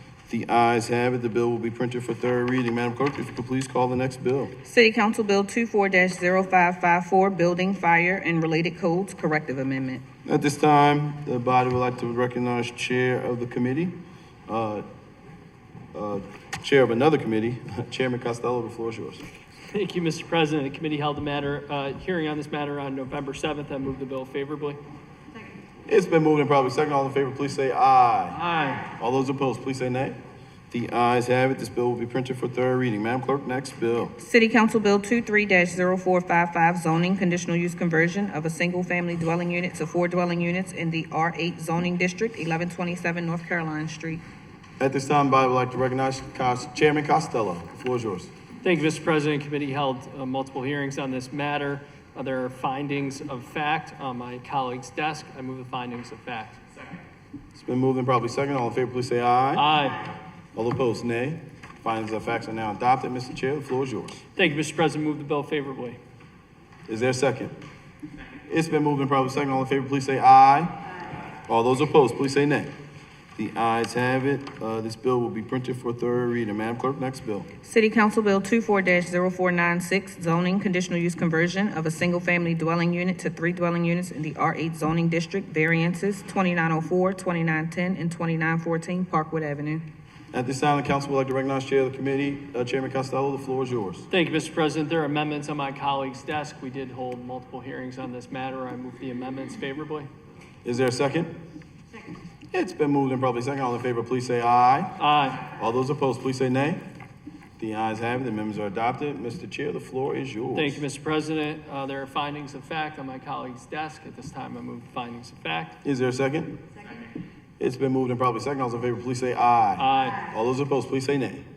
The ayes have it, the bill will be printed for third reading. Madam Clerk, if you could please call the next bill. City Council Bill 24-0554, Building, Fire, and Related Codes Corrective Amendment. At this time, the body would like to recognize Chair of the Committee, uh, uh, Chair of another committee, Chairman Costello, the floor is yours. Thank you, Mr. President. The committee held the matter, uh, hearing on this matter on November 7th. I move the bill favorably. It's been moved and probably second, all in favor, please say aye. Aye. All those opposed, please say nay. The ayes have it, this bill will be printed for third reading. Madam Clerk, next bill. City Council Bill 23-0455, Zoning, Conditional Use Conversion of a Single-Family Dwelling Unit to Four Dwelling Units in the R eight zoning district, eleven twenty-seven North Caroline Street. At this time, body would like to recognize Cos- Chairman Costello, the floor is yours. Thank you, Mr. President. Committee held uh, multiple hearings on this matter. Uh, There are findings of fact on my colleague's desk. I move the findings of fact. It's been moved and probably second, all in favor, please say aye. Aye. All opposed, nay. Findings of facts are now adopted. Mr. Chair, the floor is yours. Thank you, Mr. President. Move the bill favorably. Is there a second? It's been moved and probably second. All in favor, please say aye. All those opposed, please say nay. The ayes have it. Uh, this bill will be printed for third reading. Madam Clerk, next bill. City Council Bill 24-0496, Zoning, Conditional Use Conversion of a Single-Family Dwelling Unit to Three Dwelling Units in the R eight zoning district, variances 2904, 2910, and twenty-nine fourteen Parkwood Avenue. At this time, the council would like to recognize Chair of the Committee, uh, Chairman Costello. The floor is yours. Thank you, Mr. President. There are amendments on my colleague's desk. We did hold multiple hearings on this matter. I move the amendments favorably. Is there a second? It's been moved and probably second. All in favor, please say aye. Aye. All those opposed, please say nay. The ayes have it. The amendments are adopted. Mr. Chair, the floor is yours. Thank you, Mr. President. Uh, There are findings of fact on my colleague's desk. At this time, I move the findings of fact. Is there a second? Second. It's been moved and probably second. All those in favor, please say aye. Aye. All those opposed, please say nay.